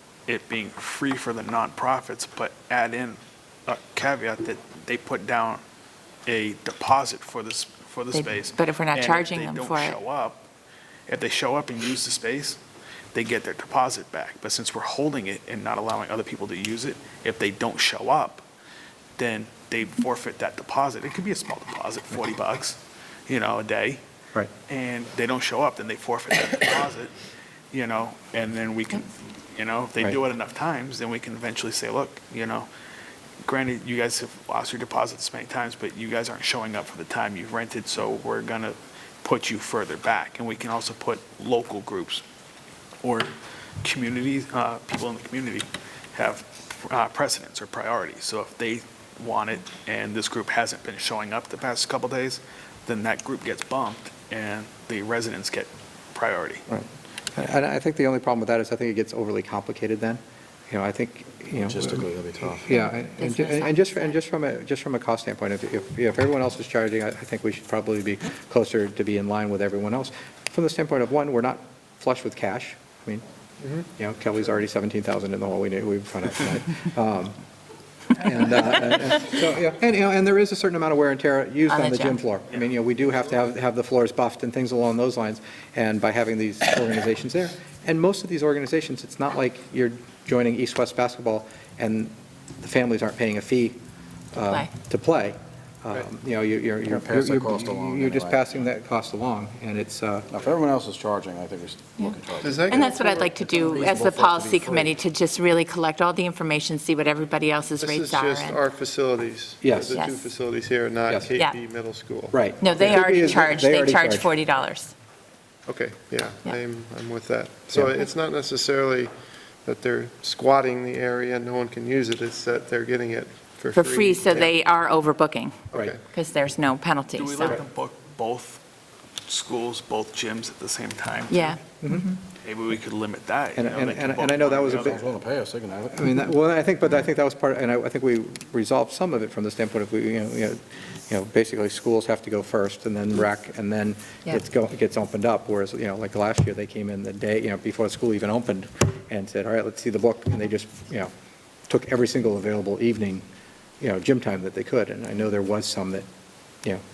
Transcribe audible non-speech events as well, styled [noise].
it being free for the nonprofits, but add in a caveat that they put down a deposit for this, for the They- space. but if we're not And charging them for they it- don't show up, if they show up and use the space, they get their deposit back. But since we're holding it and not allowing other people to use it, if they don't show up, then they forfeit that deposit. It could be a small deposit, 40 bucks, you know, a day Right. and they don't show up, then they forfeit that [coughs] deposit, you know, and then we can, you know, if they do it enough times, then we can eventually say, look, you know, granted, you guys have lost your deposits many times, but you guys aren't showing up for the time you've rented, so we're gonna put you further back. And we can also put local groups or communities, uh, people in the community have uh, precedence or priority. So if they want it and this group hasn't been showing up the past couple days, then that group gets bumped and the residents get priority. And I think the only problem with that is I think it gets overly complicated then. You know, I think, you know. Logistically, that'd be tough. Yeah, and- and ju- Business and just, and just from a, just from a cost standpoint, if- if, if everyone else is charging, I I think we should probably be closer to be in line with everyone else. From the standpoint of, one, we're not flush with cash. I mean, you know, Kelly's already 17,000 in the hole, we knew, we found out tonight. Um, And, uh, and- and- so, yeah, and, you know, and there is a certain amount of wear and tear used on the gym floor. I mean, you know, we do have to have, have the floors buffed and things along those lines, and by having these organizations there. And most of these organizations, it's not like you're joining East-West Basketball and the families aren't paying a fee uh, Play. to play. Um, You know, you- you're, You're you're, gonna pass the cost you're along you're just anyway. passing that cost along, and it's, uh, Now, if everyone else is charging, I think we should look at charging. Does that And get- that's what I'd like to do as Reasonable for it the to be policy free. committee, to just really collect all the information, see what everybody else's This is rates are. just and- our facilities. Yes. The two Yes. facilities here, not Yes. Yeah. KP Middle School. right. No, they It could be already as- charge, they already charge $40. Okay, yeah, Yeah. I'm, I'm with that. So Yeah. it's not necessarily that they're squatting the area, no one can use it, it's that they're getting it for free. For free, so they are overbooking, Right. Okay. because there's no penalty, Do we so- let them book both schools, both gyms at the same time? Yeah, Mm-hmm. Maybe we could limit that. you And- know, and- they can and- book and I know one that or was the a other. bit- Someone's willing to pay us, they can have it. I mean, that- well, I think, but I think that was part, and I I think we resolved some of it from the standpoint of, we, you know, you know, you know, basically schools have to go first and then rec, and then Yeah. it's go, it gets opened up, whereas, you know, like last year, they came in the day, you know, before school even opened and said, all right, let's see the book, and they just, you know, took every single available evening, you know, gym time that they could, and I know there was some that, you know,